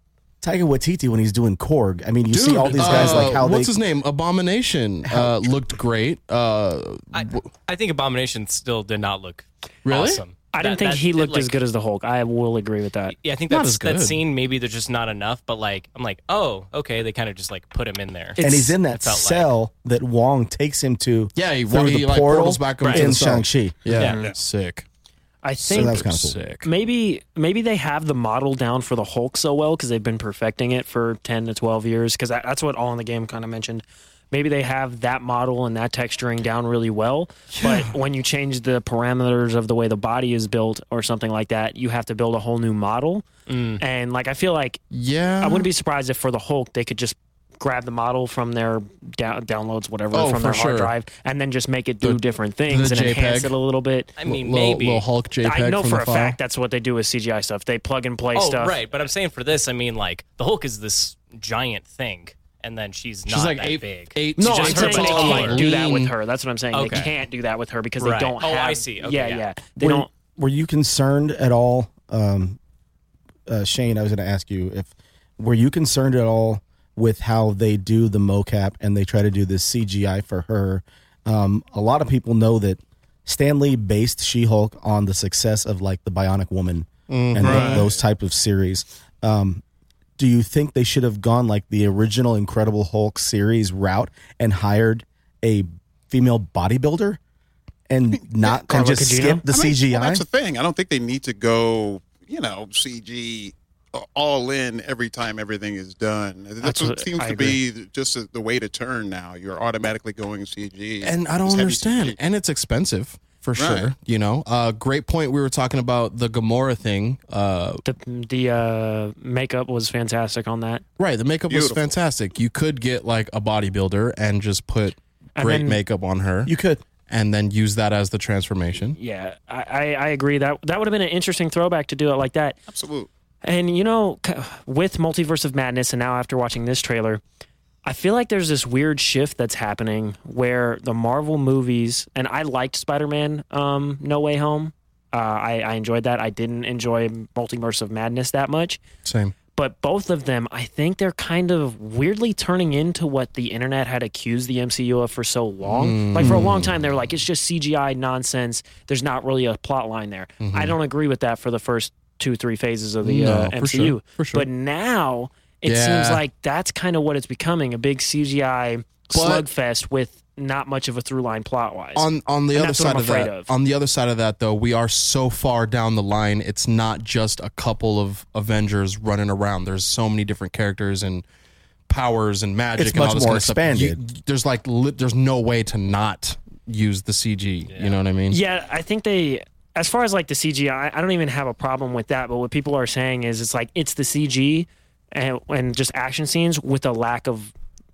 Taika Waititi when he's doing Korg, I mean you see all these guys like how Uh, what's they his name? Abomination uh, looked great. Uh, I, I think Abomination still did not look Really? awesome. I didn't That- think that- he it, looked like- as good as the Hulk. I will agree with that. Yeah, I think Not that's as that good. scene. Maybe there's just not enough, but like I'm like, oh, okay. They kind of just like put him in there. and he's in it that felt like. cell that Wong takes him to. yeah, he, through he the like portal portals back over to in the cell. Shang Chi. Yeah. Yeah. sick, I So think that was kind of cool. sick. Maybe maybe they have the model down for the Hulk so well because they've been perfecting it for ten to twelve years. Because that, that's what All in the Game kind of mentioned. Maybe they have that model and that texturing down really well. But when you change the parameters of the way the body is built or something like that, you have to build a whole new model. Mm. And like I feel like Yeah, I wouldn't be surprised if for the Hulk they could just grab the model from their down, downloads, whatever, Oh, from their for hard sure. drive, and then just make it do different things the and enhance JPEG. it a little bit. I mean, little, maybe little Hulk JPEG. I know from for the a file. fact that's what they do with CGI stuff. They plug and play Oh, stuff. right. But I'm saying for this, I mean, like the Hulk is this giant thing, and then she's not She's like that eight, big. eight. No, Just I'm her saying they body. can't do that with Lean. her. That's what I'm saying. They Okay. can't do that with her because Right. they don't Oh, have. I see. Okay, yeah, yeah. yeah. They were, don't. Were you concerned at all, um, uh, Shane? I was going to ask you if were you concerned at all with how they do the mocap and they try to do this CGI for her. Um, a lot of people know that Stanley based She Hulk on the success of like the Bionic Woman and th- those type of series. Um, do you think they should have gone like the original Incredible Hulk series route and hired a female bodybuilder and not and Carla just Cugino? skip the I mean, CGI? well, that's the thing. I don't think they need to go, you know, CG all in every time everything is done. That's, That's what what- seems I to be just the- the way to turn now. You're automatically going CG. and I don't Just heavy understand. And it's expensive for Right. sure. You know, uh, great point. We were talking about the Gamora thing. Uh, the the uh, makeup was fantastic on that. right, the makeup Beautiful. was fantastic. You could get like a bodybuilder and just put And great then- makeup on her. You could, and then use that as the transformation. Yeah, I, I, I agree that that would have been an interesting throwback to do it like that. Absolutely. And you know, c- with Multiverse of Madness, and now after watching this trailer, I feel like there's this weird shift that's happening where the Marvel movies, and I liked Spider-Man: um, No Way Home. Uh, I, I enjoyed that. I didn't enjoy Multiverse of Madness that much. Same. But both of them, I think they're kind of weirdly turning into what the internet had accused the MCU of for so long. Mm. Like for a long time, they're like, it's just CGI nonsense. There's not really a plot line there. Mhm. I don't agree with that for the first two, three phases of the No, uh, for MCU. sure, for sure. But now it seems Yeah. like that's kind of what it's becoming a big CGI But- slugfest with not much of a through line plot wise. On on the And other that's what side I'm of afraid that, of. on the other side of that though, we are so far down the line. It's not just a couple of Avengers running around. There's so many different characters and powers and magic It's and much all this more kind of stuff. You- expanded. there's like li- there's no way to not use the CG. You know what I mean? Yeah, I think they. As far as like the CG, I, I don't even have a problem with that. But what people are saying is it's like it's the CG and, and just action scenes with a lack of